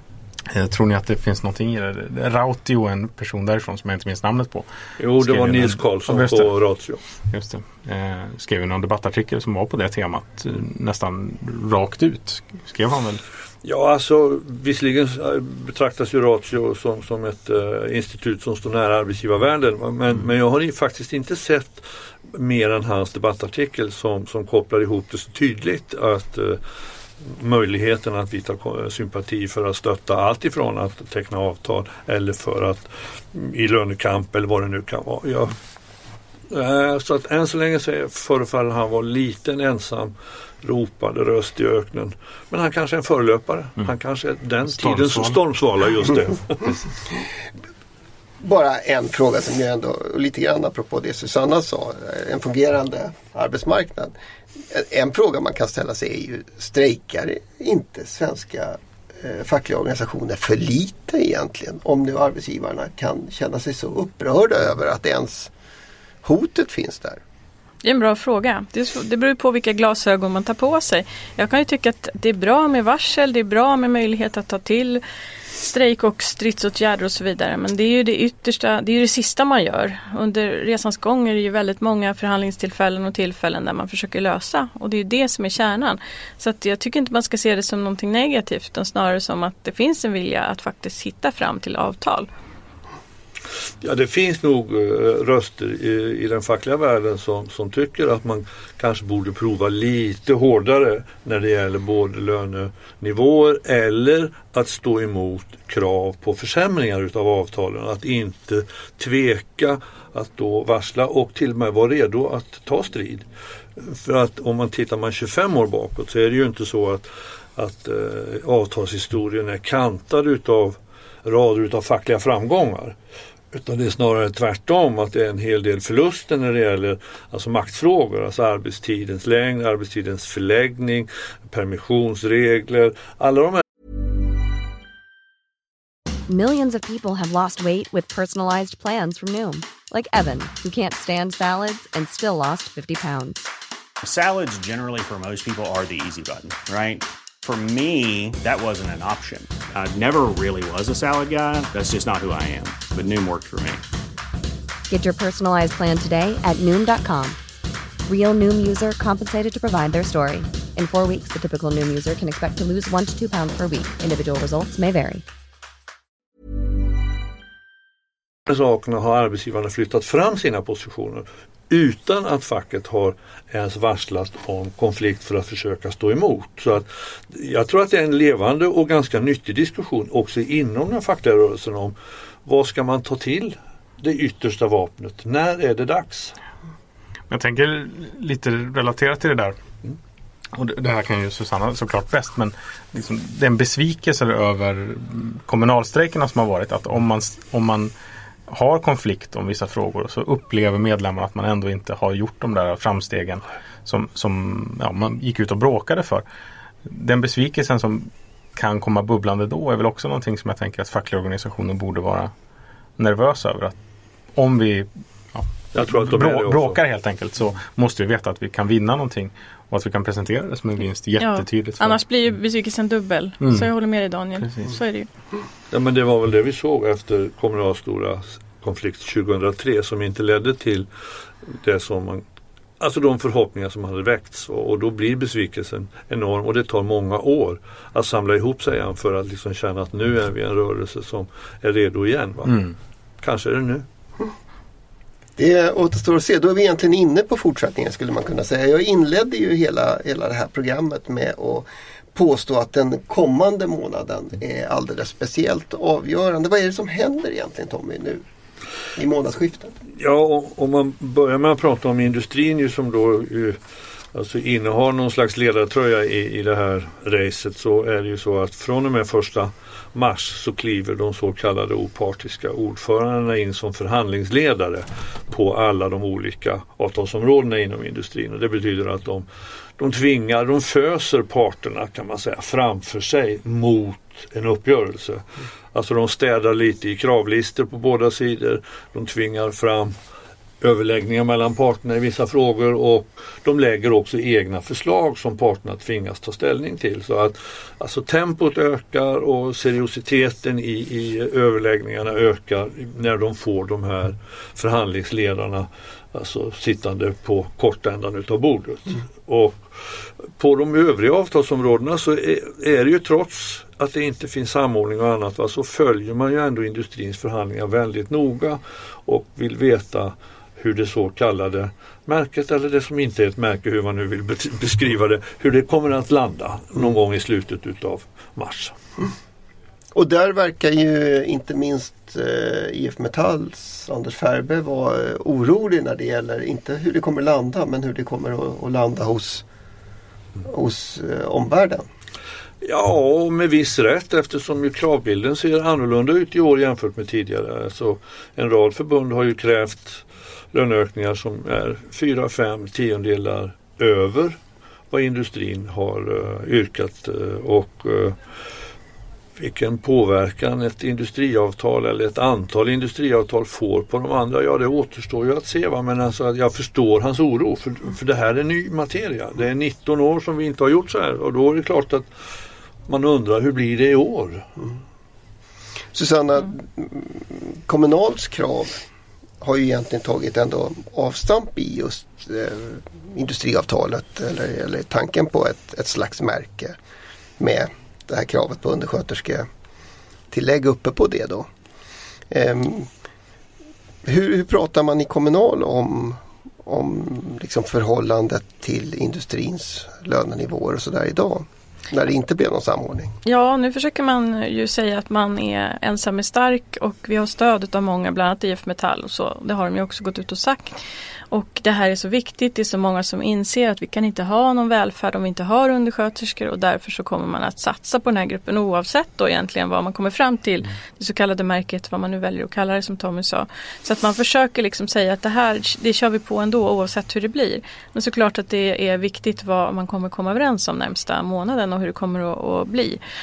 Eh, tror ni att det finns någonting i det? Rautio, en person därifrån som jag inte minns namnet på. Jo, det var Nils Karlsson på Ratio. Just det. Eh, skrev någon debattartikel som var på det temat. nästan rakt ut. Skrev han väl Ja, alltså visserligen betraktas ju Ratio som, som ett uh, institut som står nära arbetsgivarvärlden. Men, mm. men jag har faktiskt inte sett mer än hans debattartikel som, som kopplar ihop det så tydligt att uh, möjligheten att visa sympati för att stötta allt ifrån att teckna avtal eller för att mm, i lönekamp eller vad det nu kan vara. Jag, uh, så att än så länge så förefaller han vara liten ensam ropande röst i öknen. Men han kanske är en förlöpare. Mm. Han kanske är den tidens stormsvala just det. Bara en fråga som jag ändå, lite grann apropå det Susanna sa, en fungerande arbetsmarknad. En fråga man kan ställa sig är ju, strejkar inte svenska eh, fackliga organisationer för lite egentligen? Om nu arbetsgivarna kan känna sig så upprörda över att ens hotet finns där. Det är en bra fråga. Det, det beror på vilka glasögon man tar på sig. Jag kan ju tycka att det är bra med varsel, det är bra med möjlighet att ta till strejk och stridsåtgärder och så vidare. Men det är ju det yttersta, det är det sista man gör. Under resans gång är det ju väldigt många förhandlingstillfällen och tillfällen där man försöker lösa. Och det är det som är kärnan. Så att jag tycker inte man ska se det som någonting negativt utan snarare som att det finns en vilja att faktiskt hitta fram till avtal. Ja, det finns nog eh, röster i, i, den fackliga världen som, som tycker att man kanske borde prova lite hårdare när det gäller både lönenivåer eller att stå emot krav på försämringar utav avtalen. Att inte tveka att då varsla och till och med vara redo att ta strid. För att om man tittar man 25 år bakåt så är det ju inte så att, att eh, avtalshistorien är kantad utav rader utav fackliga framgångar. Utan det är snarare tvärtom att det är en hel del förluster när det gäller alltså maktfrågor. Alltså arbetstidens längd, arbetstidens förläggning, permissionsregler. Alla de här Millions of people have lost weight with personalized plans from Noom. Like Evan, who can't stand salads and still lost 50 pounds. Salads generally for most people are the easy button, right? For me, that wasn't an option. I never really was a salad guy. That's just not who I am. But Noom worked for me. Get your personalized plan today at Noom.com. Real Noom user compensated to provide their story. In four weeks, the typical Noom user can expect to lose one to two pounds per week. Individual results may vary. sakerna har arbetsgivarna flyttat fram sina positioner utan att facket har ens varslat om konflikt för att försöka stå emot. Så att jag tror att det är en levande och ganska nyttig diskussion också inom den fackliga rörelsen om vad ska man ta till det yttersta vapnet? När är det dags? Jag tänker lite relaterat till det där. Och det här kan ju Susanna såklart bäst men liksom, den besvikelse över kommunalstrejkerna som har varit att om man, om man har konflikt om vissa frågor så upplever medlemmarna att man ändå inte har gjort de där framstegen som, som ja, man gick ut och bråkade för. Den besvikelsen som kan komma bubblande då är väl också någonting som jag tänker att fackliga organisationer borde vara nervösa över. Att om vi ja, brå, bråkar helt enkelt så måste vi veta att vi kan vinna någonting och att vi kan presentera det som en vinst jättetydligt. Ja, annars blir ju besvikelsen dubbel. Mm. Så jag håller med dig Daniel. Precis. Så är det ju. Ja men det var väl det vi såg efter Kommunals stora konflikt 2003 som inte ledde till det som man Alltså de förhoppningar som hade väckts och, och, då blir besvikelsen enorm och det tar många år att samla ihop sig igen för att liksom känna att nu är vi en rörelse som är redo igen. Va? Mm. Kanske är det nu. Det återstår att se. Då är vi egentligen inne på fortsättningen skulle man kunna säga. Jag inledde ju hela, hela det här programmet med att påstå att den kommande månaden är alldeles speciellt avgörande. Vad är det som händer egentligen Tommy nu? i månadsskiftet? Ja, om man börjar med att prata om industrin ju som då ju, alltså innehar någon slags ledartröja i, i det här racet så är det ju så att från och med första mars så kliver de så kallade opartiska ordförandena in som förhandlingsledare på alla de olika avtalsområdena inom industrin. Och det betyder att de, de tvingar, de föser parterna kan man säga framför sig mot en uppgörelse. Alltså de städar lite i kravlistor på båda sidor. De tvingar fram överläggningar mellan parterna i vissa frågor och de lägger också egna förslag som parterna tvingas ta ställning till. Så att alltså tempot ökar och seriositeten i, i överläggningarna ökar när de får de här förhandlingsledarna alltså sittande på kortändan utav bordet. Mm. Och på de övriga avtalsområdena så är, är det ju trots att det inte finns samordning och annat va, så följer man ju ändå industrins förhandlingar väldigt noga och vill veta hur det så kallade märket eller det som inte är ett märke, hur man nu vill beskriva det, hur det kommer att landa någon gång i slutet utav mars. Mm. Och där verkar ju inte minst eh, IF Metalls Anders Färbe vara eh, orolig när det gäller, inte hur det kommer landa, men hur det kommer att, att landa hos, hos eh, omvärlden. Ja, med viss rätt eftersom ju kravbilden ser annorlunda ut i år jämfört med tidigare. Så en rad förbund har ju krävt löneökningar som är 4-5 tiondelar över vad industrin har uh, yrkat uh, och uh, vilken påverkan ett industriavtal eller ett antal industriavtal får på de andra, ja det återstår ju att se. Va? Men alltså, jag förstår hans oro för, för det här är ny materia. Det är 19 år som vi inte har gjort så här och då är det klart att man undrar hur blir det i år? Mm. Susanna, mm. Kommunals krav har ju egentligen tagit ändå avstamp i just eh, industriavtalet eller, eller tanken på ett, ett slags märke med det här kravet på underskötersketillägg uppe på det då. Eh, hur, hur pratar man i Kommunal om, om liksom förhållandet till industrins lönenivåer och sådär idag? När det inte blev någon samordning. Ja, nu försöker man ju säga att man är ensam är stark och vi har stöd av många, bland annat IF Metall och så. Det har de ju också gått ut och sagt. Och det här är så viktigt, det är så många som inser att vi kan inte ha någon välfärd om vi inte har undersköterskor och därför så kommer man att satsa på den här gruppen oavsett då egentligen vad man kommer fram till. Det så kallade märket, vad man nu väljer att kalla det som Tommy sa. Så att man försöker liksom säga att det här, det kör vi på ändå oavsett hur det blir. Men såklart att det är viktigt vad man kommer komma överens om närmsta månaden och hur det kommer att, bli.